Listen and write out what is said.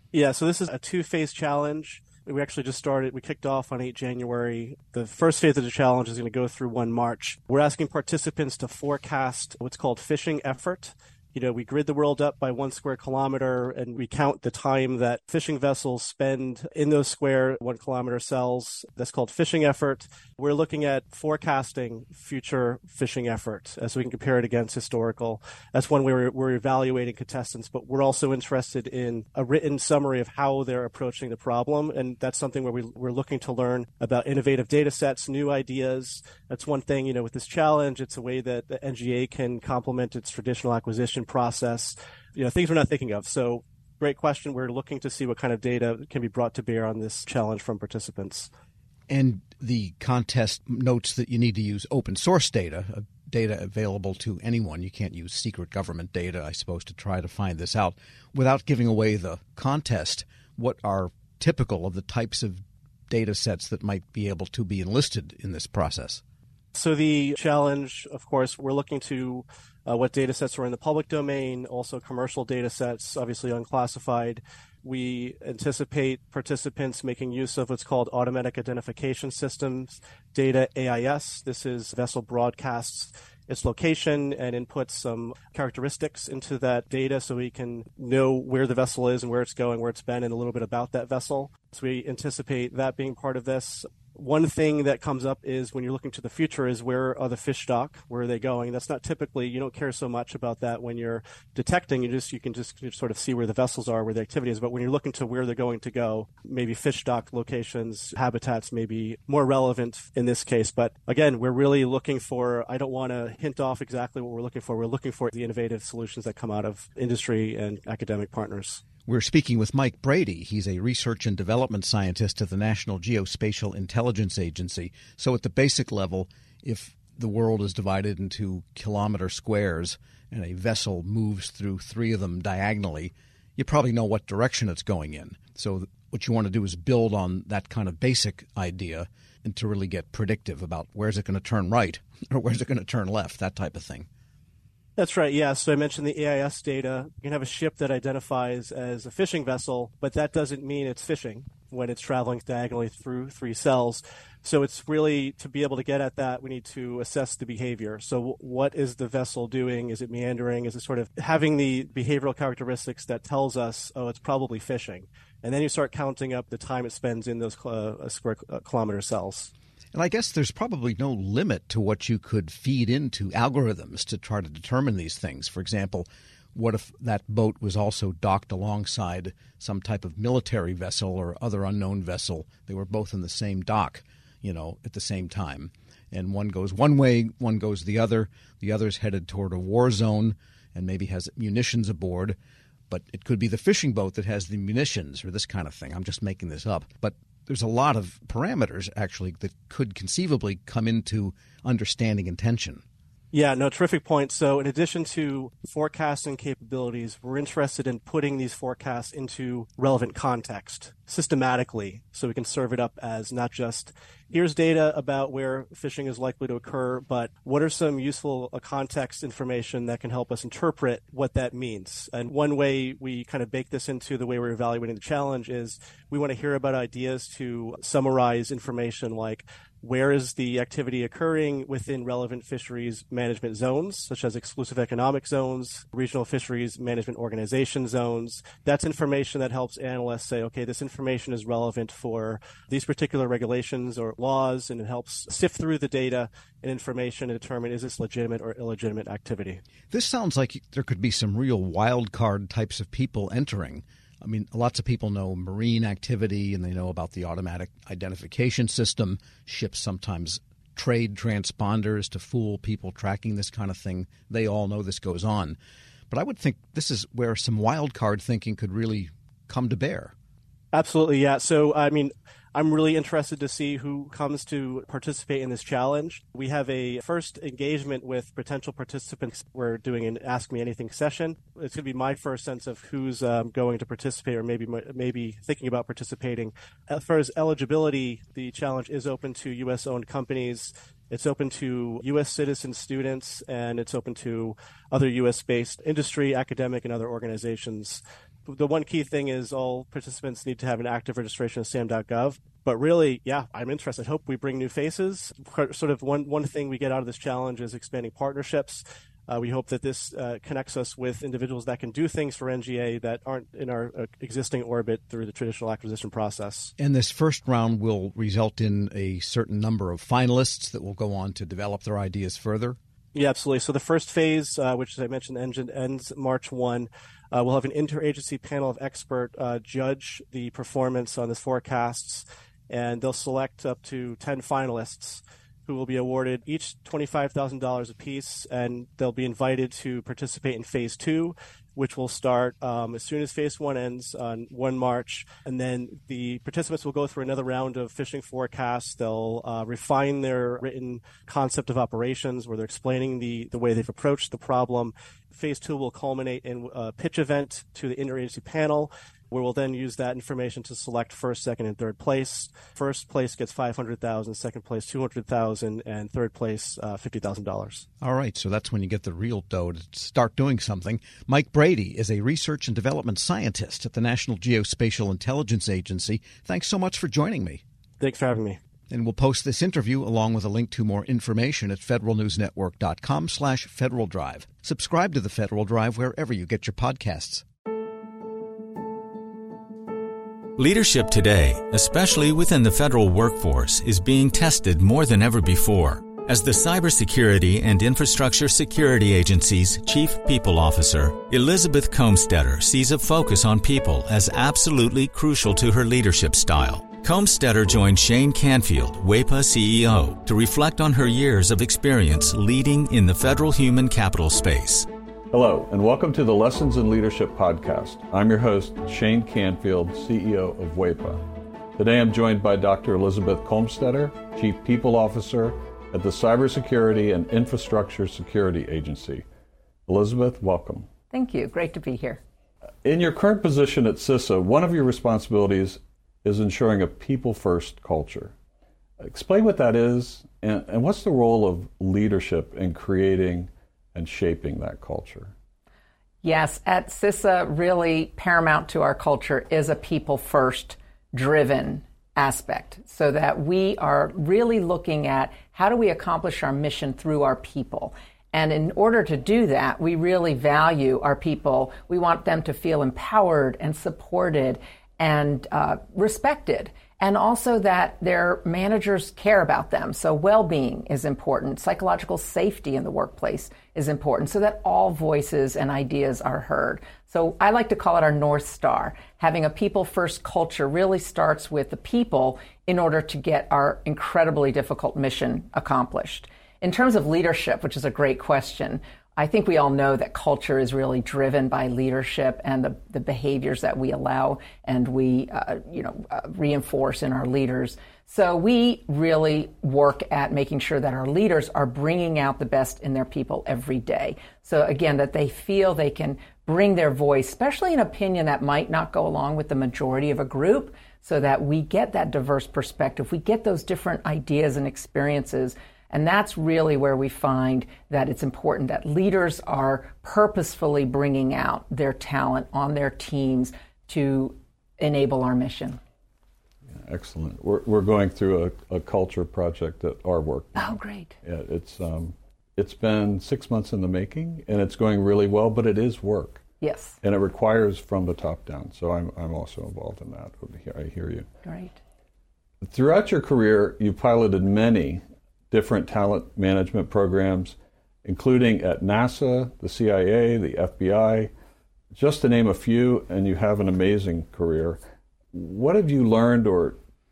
Yeah, so this is a two-phase challenge. We actually just started, we kicked off on 8 January. The first phase of the challenge is going to go through 1 March. We're asking participants to forecast what's called fishing effort you know, we grid the world up by one square kilometer and we count the time that fishing vessels spend in those square one kilometer cells. That's called fishing effort. We're looking at forecasting future fishing effort as we can compare it against historical. That's one way we're, we're evaluating contestants, but we're also interested in a written summary of how they're approaching the problem. And that's something where we, we're looking to learn about innovative data sets, new ideas. That's one thing, you know, with this challenge, it's a way that the NGA can complement its traditional acquisition process, you know, things we're not thinking of. So great question. We're looking to see what kind of data can be brought to bear on this challenge from participants. And the contest notes that you need to use open source data, uh, data available to anyone. You can't use secret government data, I suppose, to try to find this out. Without giving away the contest, what are typical of the types of data sets that might be able to be enlisted in this process? So the challenge, of course, we're looking to uh, what data sets are in the public domain, also commercial data sets, obviously unclassified. We anticipate participants making use of what's called automatic identification systems data AIS. This is vessel broadcasts its location and inputs some characteristics into that data so we can know where the vessel is and where it's going, where it's been, and a little bit about that vessel. So we anticipate that being part of this. One thing that comes up is when you're looking to the future is where are the fish stock? Where are they going? That's not typically, you don't care so much about that when you're detecting. You just, you can just sort of see where the vessels are, where the activity is. But when you're looking to where they're going to go, maybe fish stock locations, habitats may be more relevant in this case. But again, we're really looking for, I don't want to hint off exactly what we're looking for. We're looking for the innovative solutions that come out of industry and academic partners. We're speaking with Mike Brady. He's a research and development scientist at the National Geospatial Intelligence Agency. So, at the basic level, if the world is divided into kilometer squares and a vessel moves through three of them diagonally, you probably know what direction it's going in. So, what you want to do is build on that kind of basic idea and to really get predictive about where's it going to turn right or where's it going to turn left, that type of thing. That's right. Yeah. So I mentioned the AIS data. You can have a ship that identifies as a fishing vessel, but that doesn't mean it's fishing when it's traveling diagonally through three cells. So it's really to be able to get at that, we need to assess the behavior. So what is the vessel doing? Is it meandering? Is it sort of having the behavioral characteristics that tells us, oh, it's probably fishing? And then you start counting up the time it spends in those uh, square uh, kilometer cells. And I guess there's probably no limit to what you could feed into algorithms to try to determine these things. For example, what if that boat was also docked alongside some type of military vessel or other unknown vessel? They were both in the same dock, you know, at the same time. And one goes one way, one goes the other. The other's headed toward a war zone and maybe has munitions aboard. But it could be the fishing boat that has the munitions or this kind of thing. I'm just making this up. But there's a lot of parameters actually that could conceivably come into understanding intention. Yeah, no, terrific point. So, in addition to forecasting capabilities, we're interested in putting these forecasts into relevant context systematically so we can serve it up as not just here's data about where fishing is likely to occur, but what are some useful uh, context information that can help us interpret what that means? And one way we kind of bake this into the way we're evaluating the challenge is we want to hear about ideas to summarize information like where is the activity occurring within relevant fisheries management zones, such as exclusive economic zones, regional fisheries management organization zones. That's information that helps analysts say, okay, this information is relevant for these particular regulations or laws, and it helps sift through the data and information and determine is this legitimate or illegitimate activity. This sounds like there could be some real wild card types of people entering. I mean, lots of people know marine activity and they know about the automatic identification system. Ships sometimes trade transponders to fool people tracking this kind of thing. They all know this goes on. But I would think this is where some wild card thinking could really come to bear. Absolutely, yeah. So, I mean, I'm really interested to see who comes to participate in this challenge. We have a first engagement with potential participants. We're doing an Ask Me Anything session. It's going to be my first sense of who's um, going to participate or maybe maybe thinking about participating. As far as eligibility, the challenge is open to U.S. owned companies. It's open to U.S. citizen students and it's open to other U.S. based industry, academic, and other organizations the one key thing is all participants need to have an active registration at sam.gov. But really, yeah, I'm interested. Hope we bring new faces. Sort of one, one thing we get out of this challenge is expanding partnerships. Uh, we hope that this uh, connects us with individuals that can do things for NGA that aren't in our uh, existing orbit through the traditional acquisition process. And this first round will result in a certain number of finalists that will go on to develop their ideas further. Yeah, absolutely. So the first phase, uh, which as I mentioned, engine ends March 1, uh, we'll have an interagency panel of expert uh, judge the performance on the forecasts, and they'll select up to 10 finalists who will be awarded each $25,000 apiece, and they'll be invited to participate in phase two, which will start um, as soon as phase one ends on 1 March. And then the participants will go through another round of fishing forecasts. They'll uh, refine their written concept of operations where they're explaining the, the way they've approached the problem phase two will culminate in a pitch event to the interagency panel, where we'll then use that information to select first, second, and third place. First place gets five hundred thousand, second place two hundred thousand, and third place uh, fifty thousand dollars. All right, so that's when you get the real dough to start doing something. Mike Brady is a research and development scientist at the National Geospatial Intelligence Agency. Thanks so much for joining me. Thanks for having me. And we'll post this interview along with a link to more information at federalnewsnetwork.com slash Federal Drive. Subscribe to the Federal Drive wherever you get your podcasts. Leadership today, especially within the federal workforce, is being tested more than ever before. As the Cybersecurity and Infrastructure Security Agency's Chief People Officer, Elizabeth Kolmstetter sees a focus on people as absolutely crucial to her leadership style. Kolmstetter joined Shane Canfield, WEPA CEO, to reflect on her years of experience leading in the federal human capital space. Hello, and welcome to the Lessons in Leadership podcast. I'm your host, Shane Canfield, CEO of WEPA. Today I'm joined by Dr. Elizabeth Kolmstetter, Chief People Officer at the Cybersecurity and Infrastructure Security Agency. Elizabeth, welcome. Thank you. Great to be here. In your current position at CISA, one of your responsibilities is ensuring a people first culture. Explain what that is, and, and what's the role of leadership in creating and shaping that culture? Yes, at CISA, really paramount to our culture is a people first driven aspect so that we are really looking at how do we accomplish our mission through our people. And in order to do that, we really value our people. We want them to feel empowered and supported and uh, respected and also that their managers care about them. So well-being is important. Psychological safety in the workplace is important so that all voices and ideas are heard. So I like to call it our North Star. Having a people first culture really starts with the people in order to get our incredibly difficult mission accomplished. In terms of leadership, which is a great question, I think we all know that culture is really driven by leadership and the, the behaviors that we allow and we, uh, you know, uh, reinforce in our leaders. So we really work at making sure that our leaders are bringing out the best in their people every day. So again, that they feel they can bring their voice, especially an opinion that might not go along with the majority of a group, so that we get that diverse perspective. We get those different ideas and experiences and that's really where we find that it's important that leaders are purposefully bringing out their talent on their teams to enable our mission. Yeah, excellent. We're, we're going through a, a, culture project at our work. Now. Oh, great. Yeah, it's, um, it's been six months in the making, and it's going really well, but it is work. Yes. And it requires from the top down. So I'm, I'm also involved in that. I hear you. Great. Throughout your career, you've piloted many different talent management programs, including at NASA, the CIA, the FBI, just to name a few, and you have an amazing career. What have you learned, or